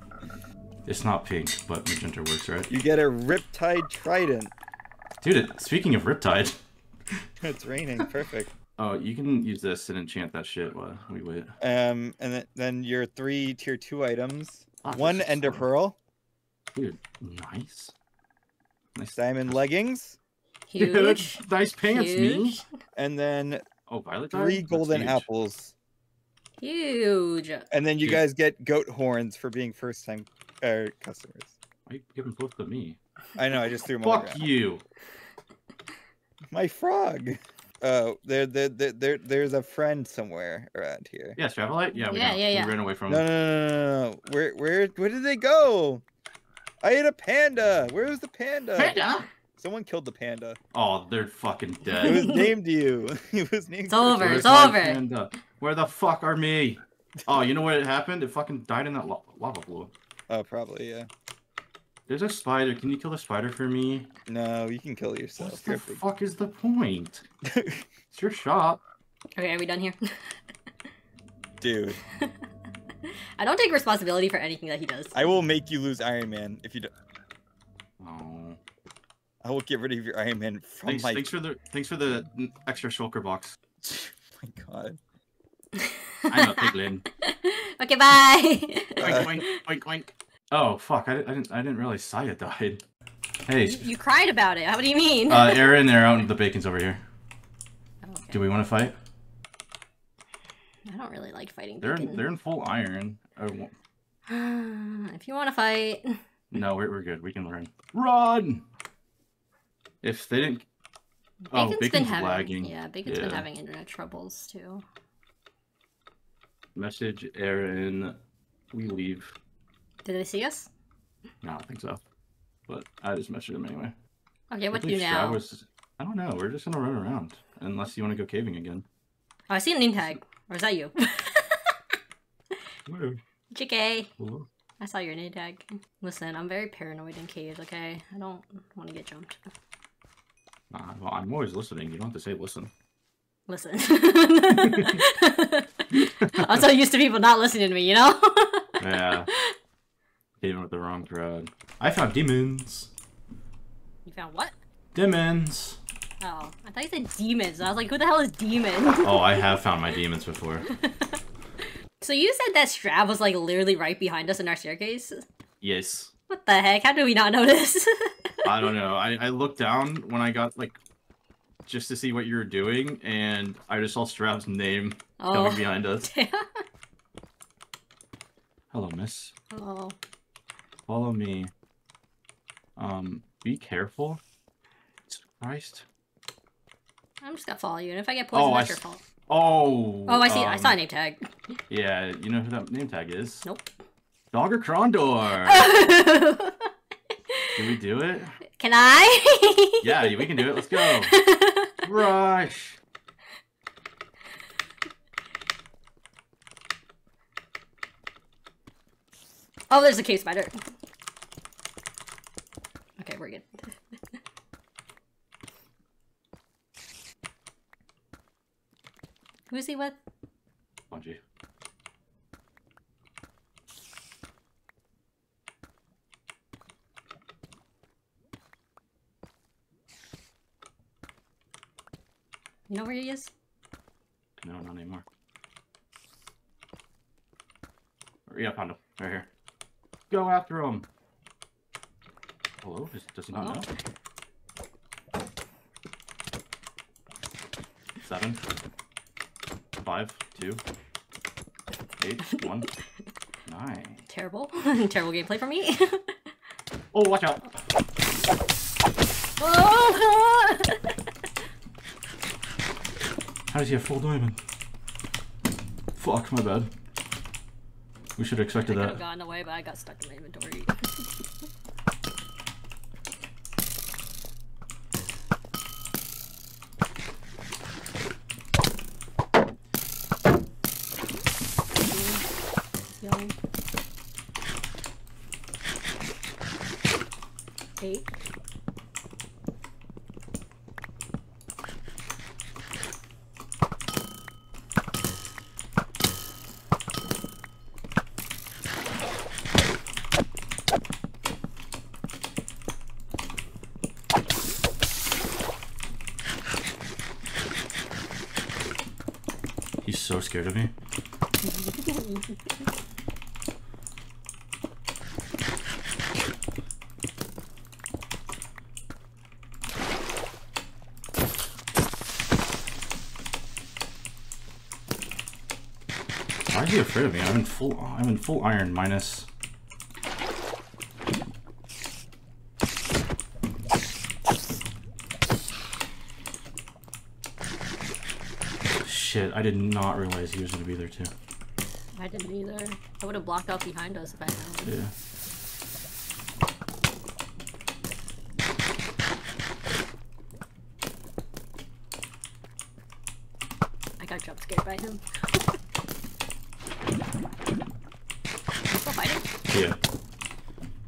It's not pink, but magenta works, right? You get a Riptide Trident. Dude, speaking of Riptide, It's raining. Perfect. oh, you can use this and enchant that shit while we wait. Um, and then, then your three tier two items. This One is Ender fun. Pearl, Dude, nice. Nice. diamond leggings, Huge. Dude, nice pants, me. And then Oh, violet three dye? That's golden apples. Huge. And then you Dude. guys get goat horns for being first time uh, customers. Why are you giving both to me? I know, I just threw them on Fuck ground. you. My frog. Oh, there, there, there, there, there's a friend somewhere around here. Yes, Travelite? Yeah, we Yeah, yeah, yeah. We ran away from No, no, no, no, no, no. Where, where, where did they go? I ate a panda. Where was the panda? Panda? Someone killed the panda. Oh, they're fucking dead. It was dead. named you. It was named. It's over. It's over. panda? Where the fuck are me? Oh, you know what happened? It fucking died in that lava flow. Oh, probably yeah. There's a spider. Can you kill the spider for me? No, you can kill yourself. What the You're a fuck is the point? It's your shop. Okay, are we done here? Dude, I don't take responsibility for anything that he does. I will make you lose Iron Man if you. Do- Oh. I will get rid of your Iron Man from Thanks, my. thanks for the thanks for the extra shulker box. my God. I'm a piglin. okay, bye. Oink, oink, oink, oink. Oh fuck! I, I didn't I didn't realize Saya died. Hey, you, you cried about it. What do you mean? uh, Aaron, they're out. The bacon's over here. Oh, okay. Do we want to fight? I don't really like fighting They're bacon. they're in full iron. Oh, if you want to fight, no, we're we're good. We can learn. Run. If they didn't, Oh, Bacon's been Bacon's having lagging. yeah, Bacon's been having internet troubles too. message Aaron, we leave. Did they see us? No, I don't think so. But I just messaged him anyway. Okay, what do Strav now? Was, I don't know. We're just gonna run around unless you want to go caving again. Oh, I see a name tag. Or is that you? JK. Cool. I saw your name tag. Listen, I'm very paranoid in caves, okay? I don't want to get jumped. Uh, well, I'm always listening. You don't have to say listen. Listen. I'm so used to people not listening to me, you know? Yeah. Came with the wrong crowd. I found demons. you found what? Demons. Oh, I thought you said demons. I was like, who the hell is demon? Oh, I have found my demons before. so you said that Strav was like literally right behind us in our staircase? Yes. What the heck? How did we not notice? I don't know. I, I looked down when I got like just to see what you were doing, and I just saw Strav's name coming oh. behind us. Hello, miss. Hello. Follow me. Um, be careful. Christ. I'm just gonna follow you, and if I get poisoned, Oh, I that's your fault. Oh. Oh, I see. I saw a um, name tag. Yeah, you know who that name tag is? Nope. Dogger Crondor. Can we do it? Can I? Yeah, we can do it. Let's go. Rush. oh, there's a cave spider. Okay, we're good. Who's he with? Bungie. You know where he is? No, not anymore. Yeah, found him. Right here. Go after him. Hello? Does, does he not Hello? know? Seven. Five. Two. Eight. One. Nine. Terrible. Terrible gameplay for me. Oh, watch out! oh, How does he have full diamond? Fuck, my bad. We should have I expected could have that. gone away, but I got stuck in my inventory. Yelling. Eight. He's so scared of me. Why is he afraid of me? I'm in full. I'm in full iron minus. Shit! I did not realize he was gonna be there too. I didn't either. I would have blocked out behind us if I had known. Yeah. I got jump scared by him. Still fighting? Yeah.